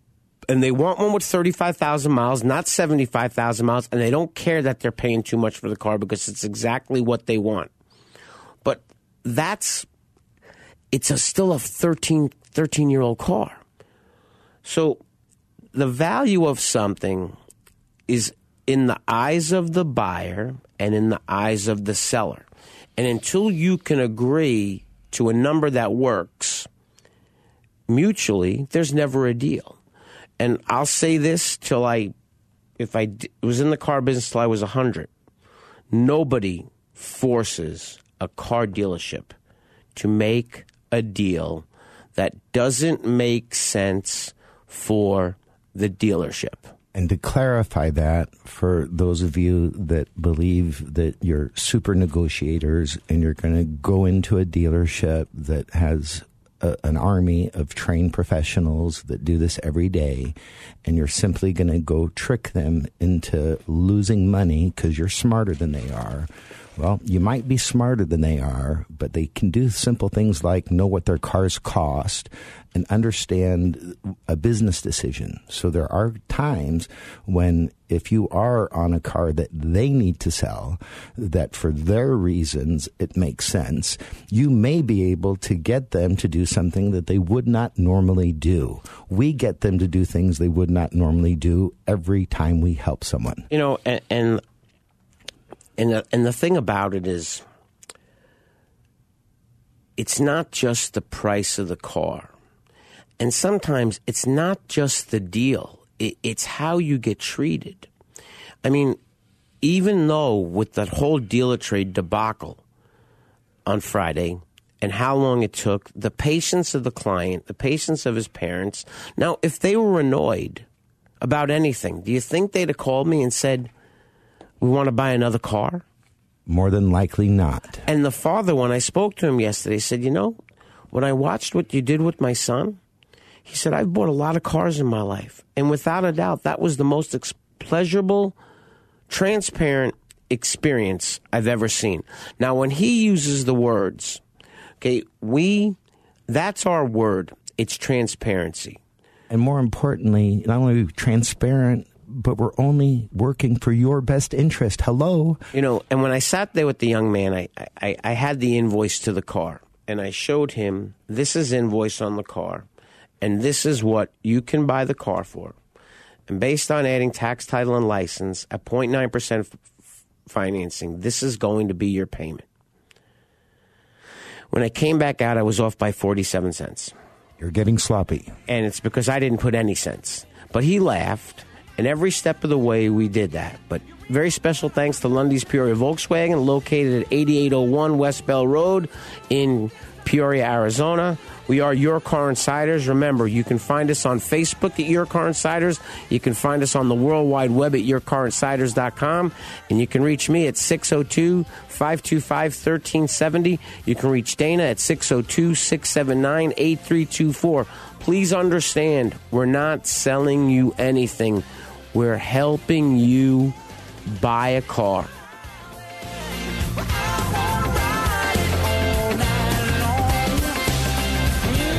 And they want one with 35,000 miles, not 75,000 miles. And they don't care that they're paying too much for the car because it's exactly what they want. But that's, it's a, still a 13, 13 year old car. So the value of something is in the eyes of the buyer and in the eyes of the seller. And until you can agree to a number that works mutually, there's never a deal. And I'll say this till I, if I was in the car business till I was 100, nobody forces a car dealership to make a deal that doesn't make sense for the dealership. And to clarify that, for those of you that believe that you're super negotiators and you're going to go into a dealership that has a, an army of trained professionals that do this every day, and you're simply going to go trick them into losing money because you're smarter than they are. Well, you might be smarter than they are, but they can do simple things like know what their cars cost and understand a business decision. So there are times when if you are on a car that they need to sell, that for their reasons it makes sense, you may be able to get them to do something that they would not normally do. We get them to do things they would not normally do every time we help someone. You know, and and and the, and the thing about it is, it's not just the price of the car, and sometimes it's not just the deal. It, it's how you get treated. I mean, even though with that whole dealer trade debacle on Friday, and how long it took, the patience of the client, the patience of his parents. Now, if they were annoyed about anything, do you think they'd have called me and said, We want to buy another car? More than likely not. And the father, when I spoke to him yesterday, said, You know, when I watched what you did with my son, he said, I've bought a lot of cars in my life. And without a doubt, that was the most ex- pleasurable, transparent experience I've ever seen. Now, when he uses the words, okay, we, that's our word, it's transparency. And more importantly, not only transparent, but we're only working for your best interest. Hello. You know, and when I sat there with the young man, I, I, I had the invoice to the car, and I showed him this is invoice on the car, and this is what you can buy the car for. And based on adding tax, title, and license at 0.9% f- financing, this is going to be your payment. When I came back out, I was off by 47 cents. You're getting sloppy. And it's because I didn't put any cents. But he laughed, and every step of the way we did that. But very special thanks to Lunde's Peoria Volkswagen, located at 8801 West Bell Road in Peoria, Arizona. We are Your Car Insiders. Remember, you can find us on Facebook at Your Car Insiders. You can find us on the World Wide Web at YourCarInsiders.com. And you can reach me at 602 525 1370. You can reach Dana at 602 679 8324. Please understand, we're not selling you anything, we're helping you buy a car.